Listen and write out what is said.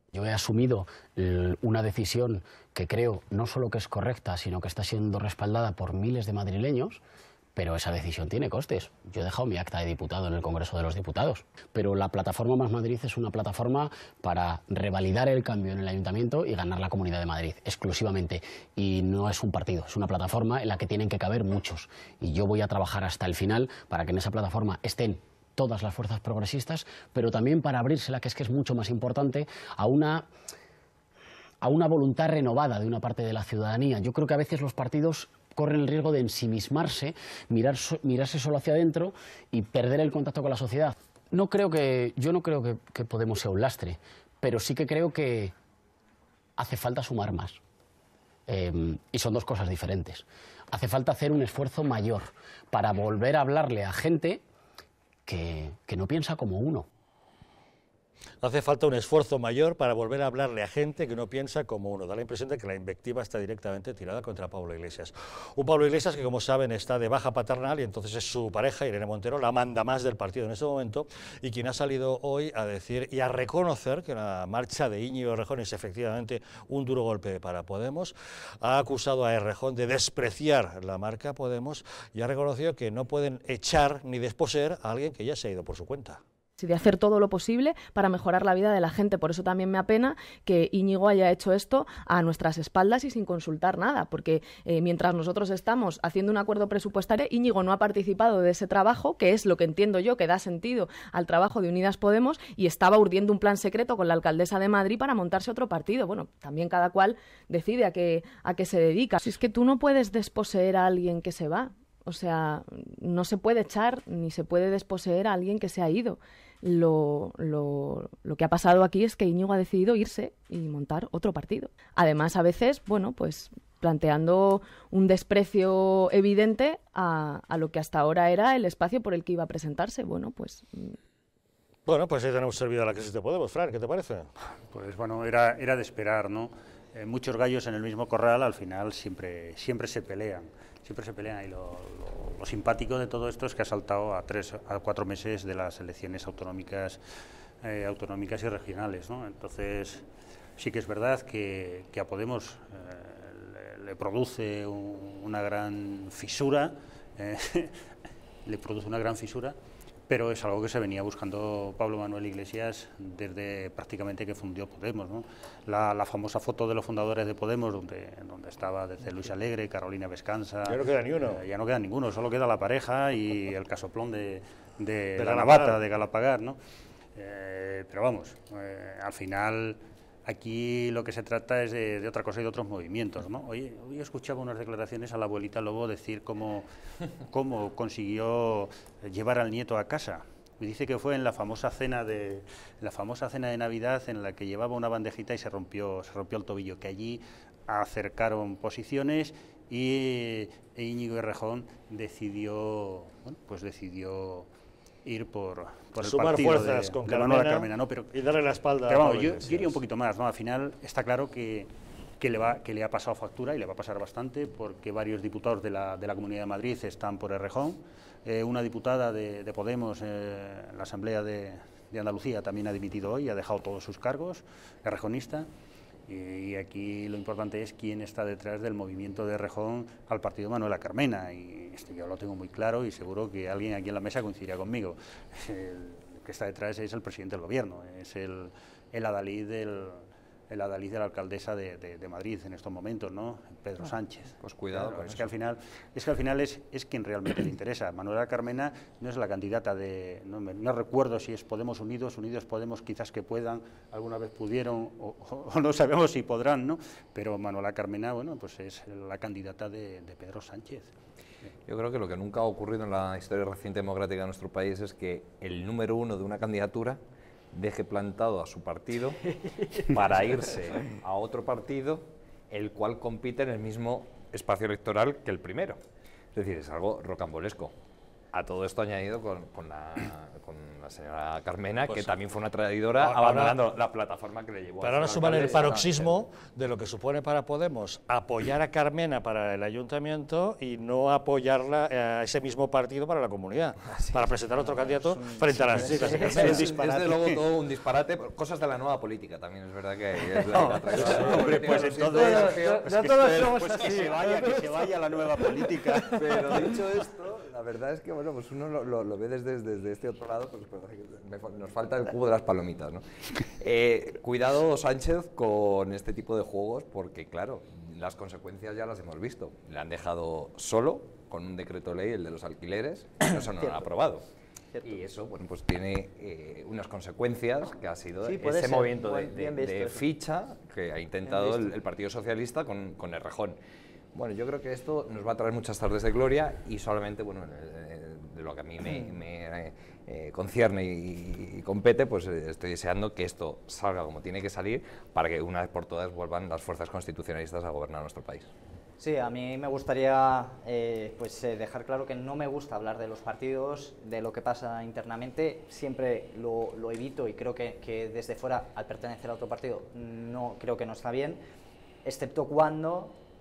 Yo he asumido eh, una decisión que creo no solo que es correcta, sino que está siendo respaldada por miles de madrileños, pero esa decisión tiene costes. Yo he dejado mi acta de diputado en el Congreso de los Diputados, pero la plataforma Más Madrid es una plataforma para revalidar el cambio en el Ayuntamiento y ganar la Comunidad de Madrid, exclusivamente. Y no es un partido, es una plataforma en la que tienen que caber muchos. Y yo voy a trabajar hasta el final para que en esa plataforma estén todas las fuerzas progresistas, pero también para abrírsela, que es que es mucho más importante, a una a una voluntad renovada de una parte de la ciudadanía. Yo creo que a veces los partidos corren el riesgo de ensimismarse, mirar, mirarse solo hacia adentro y perder el contacto con la sociedad. No creo que, yo no creo que, Podemos sea un lastre, pero sí que creo que hace falta sumar más. Em, y son dos cosas diferentes. Hace falta hacer un esfuerzo mayor para volver a hablarle a gente que no piensa como uno. Hace falta un esfuerzo mayor para volver a hablarle a gente que no piensa como uno. Da la impresión de que la invectiva está directamente tirada contra Pablo Iglesias. Un Pablo Iglesias que, como saben, está de baja paternal y entonces es su pareja, Irene Montero, la manda más del partido en ese momento y quien ha salido hoy a decir y a reconocer que la marcha de Íñigo Errejón es efectivamente un duro golpe para Podemos. Ha acusado a Errejón de despreciar la marca Podemos y ha reconocido que no pueden echar ni desposeer a alguien que ya se ha ido por su cuenta de hacer todo lo posible para mejorar la vida de la gente. Por eso también me apena que Íñigo haya hecho esto a nuestras espaldas y sin consultar nada, porque eh, mientras nosotros estamos haciendo un acuerdo presupuestario, Íñigo no ha participado de ese trabajo, que es lo que entiendo yo que da sentido al trabajo de Unidas Podemos, y estaba urdiendo un plan secreto con la alcaldesa de Madrid para montarse otro partido. Bueno, también cada cual decide a qué, a qué se dedica. Si es que tú no puedes desposeer a alguien que se va. O sea, no se puede echar ni se puede desposeer a alguien que se ha ido lo, lo, lo, que ha pasado aquí es que Íñigo ha decidido irse y montar otro partido. Además, a veces, bueno, pues planteando un desprecio evidente a, a lo que hasta ahora era el espacio por el que iba a presentarse. Bueno, pues mm. bueno, pues ahí tenemos servido a la crisis de Podemos. Fran, ¿qué te parece? Pues bueno, era, era de esperar, ¿no? Eh, muchos gallos en el mismo corral al final siempre, siempre se pelean, siempre se pelean y lo, simpático de todo esto es que ha saltado a tres, a cuatro meses de las elecciones autonómicas, eh, autonómicas y regionales, ¿no? Entonces sí que es verdad que, a Podemos le, produce una gran fisura, le produce una gran fisura pero es algo que se venía buscando Pablo Manuel Iglesias desde prácticamente que fundió Podemos. ¿no? La, famosa foto de los fundadores de Podemos, donde, donde estaba desde Luis Alegre, Carolina Vescanza... Ya no queda ni uno. Eh, ya no queda ninguno, solo queda la pareja y el casoplón de, de, la Navata, de Galapagar. ¿no? Eh, pero vamos, eh, al final Aquí lo que se trata es de, otra cosa y de otros movimientos. ¿no? Hoy, hoy, escuchaba unas declaraciones a la abuelita Lobo decir cómo, cómo consiguió llevar al nieto a casa. Dice que fue en la famosa cena de la famosa cena de Navidad en la que llevaba una bandejita y se rompió se rompió el tobillo, que allí acercaron posiciones y e Íñigo Errejón decidió bueno, pues decidió ir por, por el Sumar partido fuerzas de, con de Carmena, Carmena ¿no? pero, y darle la espalda pero vamos, yo, yo, iría un poquito más, ¿no? Al final está claro que, que, le va, que le ha pasado factura y le va a pasar bastante porque varios diputados de la, de la Comunidad de Madrid están por el rejón. Eh, una diputada de, de Podemos eh, en la Asamblea de, de Andalucía también ha dimitido hoy, ha dejado todos sus cargos, es rejonista. Y aquí lo importante es quién está detrás del movimiento de Rejón al partido Manuela Carmena. Y esto yo lo tengo muy claro y seguro que alguien aquí en la mesa coincidirá conmigo. El que está detrás es el presidente del gobierno, es el, el adalid del, el adalid de la alcaldesa de, Madrid en estos momentos, ¿no? Pedro ah, Sánchez. Pues cuidado. es que al final, es que al final es, es quien realmente le interesa. Manuela Carmena no es la candidata de, no, recuerdo si es Podemos Unidos, Unidos Podemos quizás que puedan, alguna vez pudieron o, no sabemos si podrán, ¿no? Pero Manuela Carmena, bueno, pues es la candidata de, de Pedro Sánchez. Yo creo que lo que nunca ha ocurrido en la historia reciente democrática de nuestro país es que el número uno de una candidatura deje plantado a su partido para irse a otro partido, el cual compite en el mismo espacio electoral que el primero. Es decir, es algo rocambolesco. A todo esto añadido con, la, señora Carmena, que pues, también fue una traidora, abandonando la plataforma que le llevó Pero ahora suman el paroxismo de lo que supone para Podemos apoyar a Carmena para el ayuntamiento y no apoyarla eh, a ese mismo partido para la comunidad, para presentar otro candidato frente a las chicas. Es, es, desde luego todo un disparate, cosas de la nueva política también, es verdad que es la, Hombre, pues entonces, pues que se vaya, que se vaya la nueva política. Pero dicho esto, la verdad es que bueno, pues uno lo, ve desde, desde este otro lado, pues nos falta el cubo de las palomitas. ¿no? Eh, cuidado, Sánchez, con este tipo de juegos, porque, claro, las consecuencias ya las hemos visto. Le han dejado solo con un decreto ley, el de los alquileres, y eso no lo ha aprobado. Y eso, bueno, pues tiene eh, unas consecuencias que ha sido ese movimiento de, ficha que ha intentado el, Partido Socialista con, con el rejón. Bueno, yo creo que esto nos va a traer muchas tardes de gloria y solamente, bueno, de lo que a mí me, eh, concierne y, compete, pues eh, estoy deseando que esto salga como tiene que salir para que una vez por todas vuelvan las fuerzas constitucionalistas a gobernar nuestro país. Sí, a mí me gustaría eh, pues, dejar claro que no me gusta hablar de los partidos, de lo que pasa internamente, siempre lo, evito y creo que, que, desde fuera, al pertenecer a otro partido, no creo que no está bien, excepto cuando